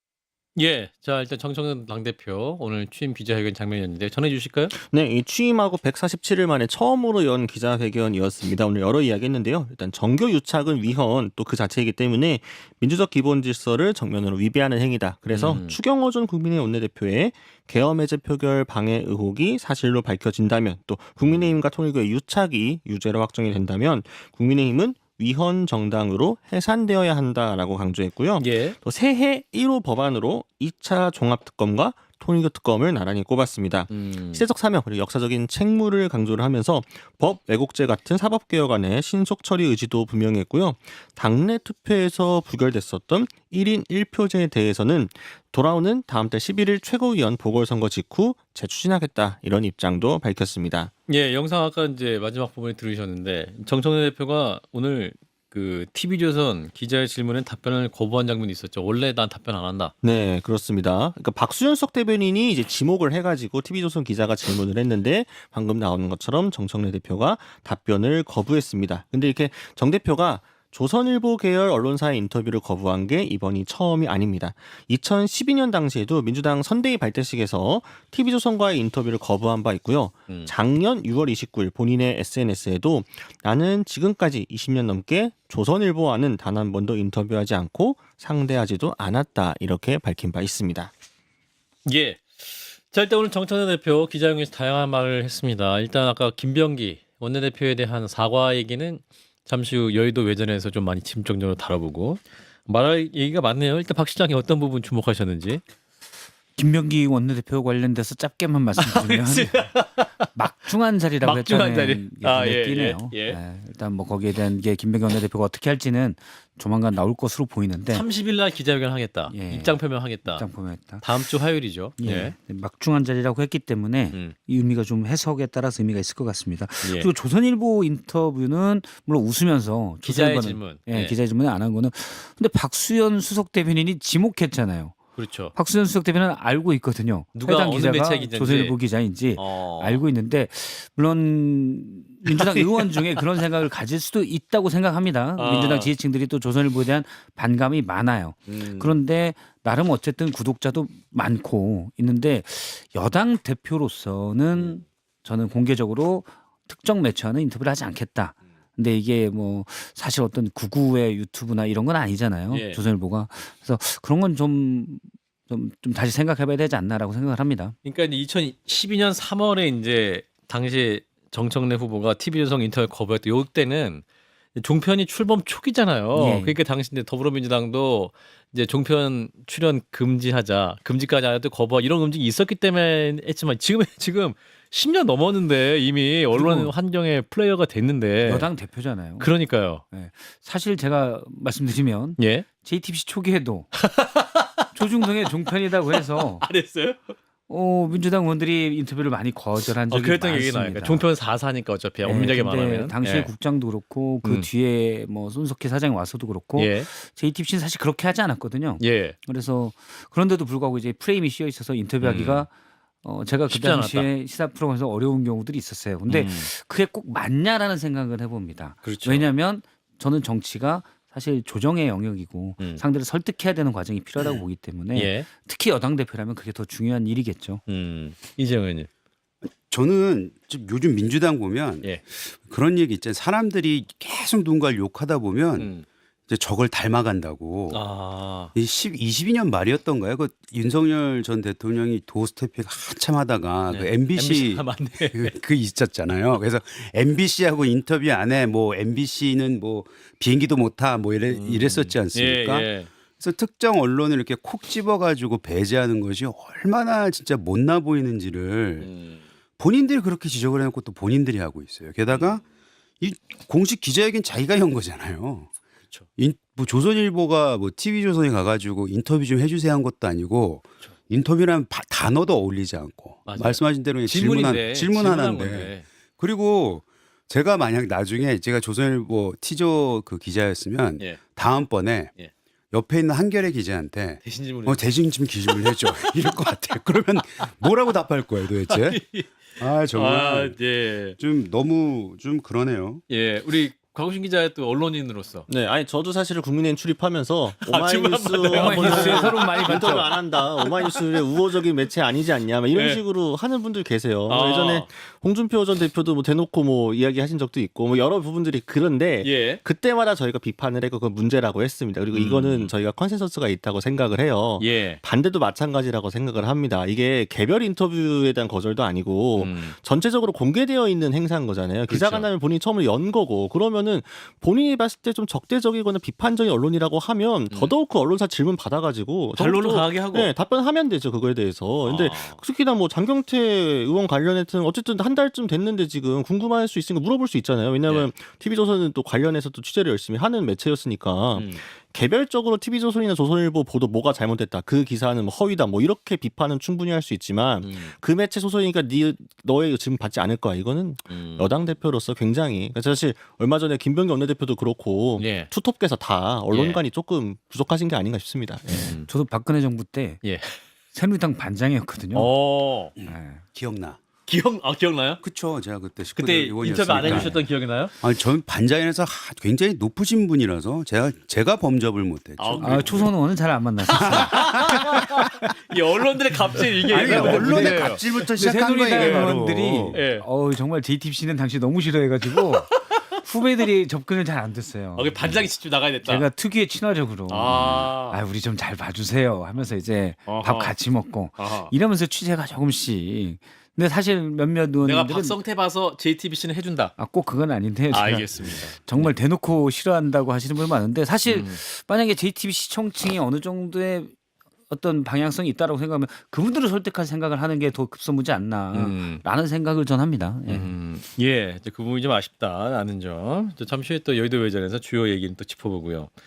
예. 자, 일단 정청래 당대표 오늘 취임 기자회견 장면이었는데 전해 주실까요? 네, 이 취임하고 147일 만에 처음으로 연 기자회견이었습니다. 오늘 여러 이야기했는데요. 일단 정교 유착은 위헌 또 그 자체이기 때문에 민주적 기본 질서를 정면으로 위배하는 행위다. 그래서 음. 추경호 전 국민의 원내대표의 계엄 해제 표결 방해 의혹이 사실로 밝혀진다면 또 국민의힘과 통일교의 유착이 유죄로 확정이 된다면 국민의힘은 위헌 정당으로 해산되어야 한다라고 강조했고요. 예. 또 새해 1호 법안으로 2차 종합특검과 통일교 특검을 나란히 꼽았습니다. 음. 시대적 사명 그리고 역사적인 책무를 강조를 하면서 법 왜곡죄 같은 사법 개혁안의 신속 처리 의지도 분명히 했고요. 당내 투표에서 부결됐었던 1인 1표제에 대해서는 돌아오는 다음 달 11일 최고위원 보궐선거 직후 재추진하겠다 이런 입장도 밝혔습니다. 예, 영상 아까 이제 마지막 부분에 들으셨는데 정청래 대표가 오늘 그 TV조선 기자의 질문에 답변을 거부한 장면이 있었죠. 원래 난 답변 안 한다. 네, 그렇습니다. 그러니까 박수현석 대변인이 이제 지목을 해가지고 TV조선 기자가 질문을 했는데 방금 나오는 것처럼 정청래 대표가 답변을 거부했습니다. 근데 이렇게 정 대표가 조선일보 계열 언론사의 인터뷰를 거부한 게 이번이 처음이 아닙니다. 2012년 당시에도 민주당 선대위 발대식에서 TV조선과의 인터뷰를 거부한 바 있고요. 음. 작년 6월 29일 본인의 SNS에도 나는 지금까지 20년 넘게 조선일보와는 단 한 번도 인터뷰하지 않고 상대하지도 않았다 이렇게 밝힌 바 있습니다. 예. 자, 일단 오늘 정청래 대표 기자회견에서 다양한 말을 했습니다. 일단 아까 김병기 원내대표에 대한 사과 얘기는 잠시 후 여의도 외전에서 좀 많이 집중적으로 다뤄보고 말할 얘기가 많네요. 일단 박 시장이 어떤 부분 주목하셨는지. 김병기 원내대표 관련돼서 짧게만 말씀드리면 막중한 자리라고 막중한 했잖아요. 자리. 게 아, 예, 띄네요. 예, 예. 예, 일단 뭐 거기에 대한 게 김병기 원내대표가 어떻게 할지는 조만간 나올 것으로 보이는데 30일 날 기자회견 하겠다. 예. 입장 표명하겠다. 입장 보면했다. 다음 주 화요일이죠. 예. 예. 막중한 자리라고 했기 때문에 음. 이 의미가 좀 해석에 따라서 의미가 있을 것 같습니다. 예. 그리고 조선일보 인터뷰는 물론 웃으면서 기자의 조선일보는- 질문. 예, 예. 기자의 질문을 안 한 거는 근데 박수현 수석 대변인이 지목했잖아요. 그렇죠. 박수현 수석 대변인은 알고 있거든요. 누가 해당 어느 기자가 매체 기자인지. 조선일보 기자인지 어. 알고 있는데 물론 민주당 의원 중에 그런 생각을 가질 수도 있다고 생각합니다. 아. 민주당 지지층들이 또 조선일보에 대한 반감이 많아요. 음. 그런데 나름 어쨌든 구독자도 많고 있는데 여당 대표로서는 저는 공개적으로 특정 매체와는 인터뷰를 하지 않겠다. 근데 이게 뭐 사실 어떤 구구의 유튜브나 이런 건 아니잖아요. 예. 조선일보가 그래서 그런 건 좀 좀, 좀 다시 생각해봐야 되지 않나라고 생각을 합니다. 그러니까 이제 2012년 3월에 이제 당시 정청래 후보가 TV조선 인터뷰 거부했던 요 때는 종편이 출범 초기잖아요. 예. 그러니까 당시 이제 더불어민주당도 이제 종편 출연 금지하자, 금지까지 안 해도 거부하 이런 움직이 있었기 때문에 했지만 지금 지금 10년 넘었는데 이미 언론 그리고 환경의 플레이어가 됐는데 여당 대표잖아요. 네. 그러니까요. 사실 제가 말씀드리면 예. JTBC 초기에도 조중동의 종편이라고 해서 안 했어요? 어, 민주당 의원들이 인터뷰를 많이 거절한 어, 적이 그랬던 얘기 많습니다. 나니까 종편 4사니까 어차피 네, 엄밀하게 근데 말하면 당시에 예. 국장도 그렇고 그 음. 뒤에 뭐 손석희 사장이 와서도 그렇고 예. JTBC는 사실 그렇게 하지 않았거든요. 예. 그래서 그런데도 불구하고 이제 프레임이 씌어 있어서 인터뷰하기가 어 제가 그 쉽지 당시에 시사 프로그램에서 어려운 경우들이 있었어요. 근데 음. 그게 꼭 맞냐라는 생각을 해봅니다. 그렇죠. 왜냐하면 저는 정치가 사실 조정의 영역이고 음. 상대를 설득해야 되는 과정이 필요하다고 보기 때문에 예. 특히 여당 대표라면 그게 더 중요한 일이겠죠. 음. 의원님. 저는 좀 요즘 민주당 보면 예. 그런 얘기 있잖아요. 사람들이 계속 누군가를 욕하다 보면 음. 이제 저걸 닮아간다고. 아. 이 10, 22년 말이었던가요? 그 윤석열 전 대통령이 도스태핑 한참 하다가 그 네. MBC 아, 맞네. 그, 그 있었잖아요. 그래서 MBC하고 인터뷰 안에 뭐 MBC는 뭐 비행기도 못 타 뭐 이래, 이랬었지 않습니까? 음. 예, 예. 그래서 특정 언론을 이렇게 콕 집어가지고 배제하는 것이 얼마나 진짜 못나 보이는지를 음. 본인들이 그렇게 지적을 해놓고 또 본인들이 하고 있어요. 게다가 이 공식 기자회견 자기가 연 거잖아요. 그렇죠. 인, 뭐 조선일보가 뭐 TV조선에 가가지고 인터뷰 좀 해주세요 한 것도 아니고 인터뷰라는 바- 단어도 어울리지 않고 맞아요. 말씀하신 대로 질문, 한, 질문 하나인데. 그리고 제가 만약 나중에 제가 조선일보 티저 그 기자였으면 예. 다음번에 예. 옆에 있는 한겨레 기자한테 대신 질문. 어, 대신 좀 기준을 해줘 이럴 것 같아요. 그러면 뭐라고 답할 거예요 도대체? 아 정말 아, 예. 좀 너무 좀 그러네요. 예. 우리 광우신 기자의 또 언론인으로서 네, 아니 저도 사실은 국민의힘 출입하면서 아, 오마이뉴스 더. 오마이뉴스에 서로 많이. 인터뷰 안 한다. 오마이뉴스의 우호적인 매체 아니지 않냐. 막 이런 네. 식으로 하는 분들 계세요. 아. 예전에 홍준표 전 대표도 뭐 대놓고 뭐 이야기하신 적도 있고 뭐 여러 부분들이 그런데 예. 그때마다 저희가 비판을 했고 그건 문제라고 했습니다. 그리고 이거는 저희가 컨센서스가 있다고 생각을 해요. 음. 예. 반대도 마찬가지라고 생각을 합니다. 이게 개별 인터뷰에 대한 거절도 아니고 음. 전체적으로 공개되어 있는 행사인 거잖아요. 기자간담회 본인이 처음으로 연 거고 그러면 은 본인이 봤을 때 좀 적대적이거나 비판적인 언론이라고 하면 더더욱 그 언론사 질문 받아가지고 음. 반론을 또- 강하게 하고. 네, 답변하면 되죠 그거에 대해서. 근데 아. 특히나 뭐 장경태 의원 관련해서는 어쨌든 한 달쯤 됐는데 지금 궁금할 수 있으니까 물어볼 수 있잖아요. 왜냐하면 TV조선은 또 관련해서 또 취재를 열심히 하는 매체였으니까 음. 개별적으로 TV조선이나 조선일보 보도 뭐가 잘못됐다. 그 기사는 뭐 허위다. 뭐 이렇게 비판은 충분히 할 수 있지만 음. 그 매체 소속이니까 네 너의 질문 받지 않을 거야. 이거는 음. 여당 대표로서 굉장히 그러니까 사실 얼마 전에 김병기 원내대표도 그렇고 예. 투톱께서 다 언론관이 조금 부족하신 게 아닌가 싶습니다. 예. 저도 박근혜 정부 때 예. 새누리당 반장이었거든요. 어. 네. 기억나. 기억 아 기억나요? 그쵸. 제가 그때 그때 19대 인터뷰 안 의원이었으니까. 해주셨던 기억이 나요? 아니, 전 반장에서 하- 굉장히 높으신 분이라서 제가 제가 범접을 못했죠. 아, 아, 초선 의원은 잘 안 만났었어요. 이 언론들의 갑질 이게 아니, 이게 언론의 문제예요. 갑질부터 시작한 새누리당 거예요. 바로. 의원들이 예. 어 정말 JTBC는 당시 너무 싫어해가지고 후배들이 접근을 잘 안 됐어요. 아, 그 반장이 직접 나가야 됐다. 제가 특유의 친화적으로 아. 아 우리 좀 잘 봐주세요 하면서 이제 어허. 밥 같이 먹고 아하. 이러면서 취재가 조금씩 근데 사실 몇몇 내가 의원들은 박성태 봐서 JTBC는 해준다. 아, 꼭 그건 아닌데 제가 알겠습니다. 정말 대놓고 싫어한다고 하시는 분 많은데 사실 음. 만약에 JTBC 시청층이 어느 정도의 어떤 방향성이 있다라고 생각하면 그분들을 설득할 생각을 하는 게 더 급선무지 않나라는 음. 생각을 전 합니다. 예. 음, 예, 그 부분이 좀 아쉽다라는 점. 저 잠시 후에 또 여의도 외전에서 주요 얘기는 또 짚어보고요.